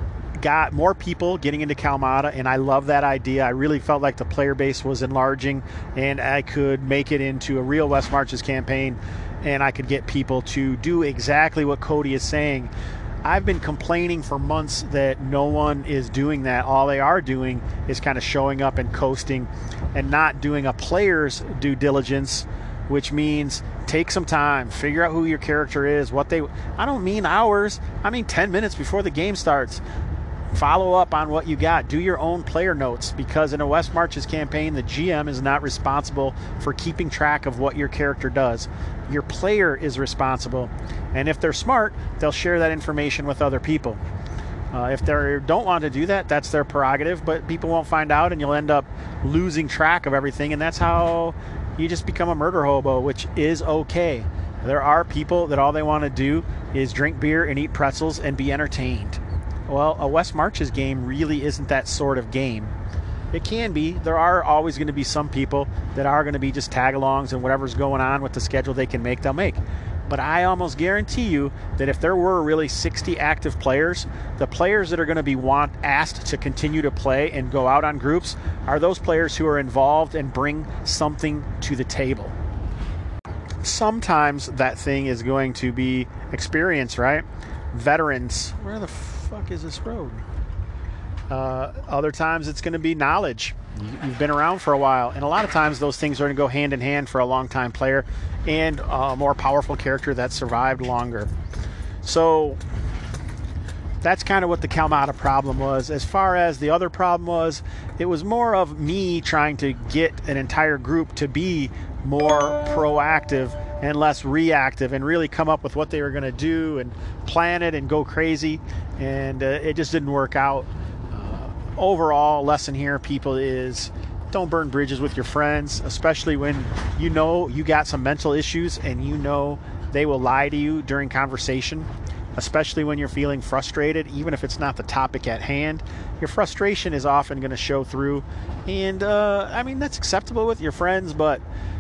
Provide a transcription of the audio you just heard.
got more people getting into Kalmata, and I love that idea. I really felt like the player base was enlarging, and I could make it into a real West Marches campaign, and I could get people to do exactly what Cody is saying. I've been complaining for months that no one is doing that. All they are doing is kind of showing up and coasting and not doing a player's due diligence, which means take some time, figure out who your character is, what they I don't mean hours, I mean 10 minutes before the game starts. Follow up on what you got. Do your own player notes because in a West Marches campaign, the GM is not responsible for keeping track of what your character does. Your player is responsible. And if they're smart, they'll share that information with other people. Uh, if they don't want to do that, that's their prerogative, but people won't find out and you'll end up losing track of everything. And that's how you just become a murder hobo, which is okay. There are people that all they want to do is drink beer and eat pretzels and be entertained. Well, a West Marches game really isn't that sort of game. It can be. There are always going to be some people that are going to be just tag alongs and whatever's going on with the schedule they can make, they'll make. But I almost guarantee you that if there were really 60 active players, the players that are going to be want asked to continue to play and go out on groups are those players who are involved and bring something to the table. Sometimes that thing is going to be experience, right? Veterans. Where the fuck is this road? Uh, other times it's going to be knowledge. You've been around for a while, and a lot of times those things are going to go hand in hand for a long time player and a more powerful character that survived longer. So that's kind of what the Kalmata problem was. As far as the other problem was, it was more of me trying to get an entire group to be more proactive and less reactive and really come up with what they were going to do and plan it and go crazy. And uh, it just didn't work out. Overall, lesson here, people, is don't burn bridges with your friends, especially when you know you got some mental issues and you know they will lie to you during conversation, especially when you're feeling frustrated, even if it's not the topic at hand. Your frustration is often going to show through. And uh, I mean, that's acceptable with your friends, but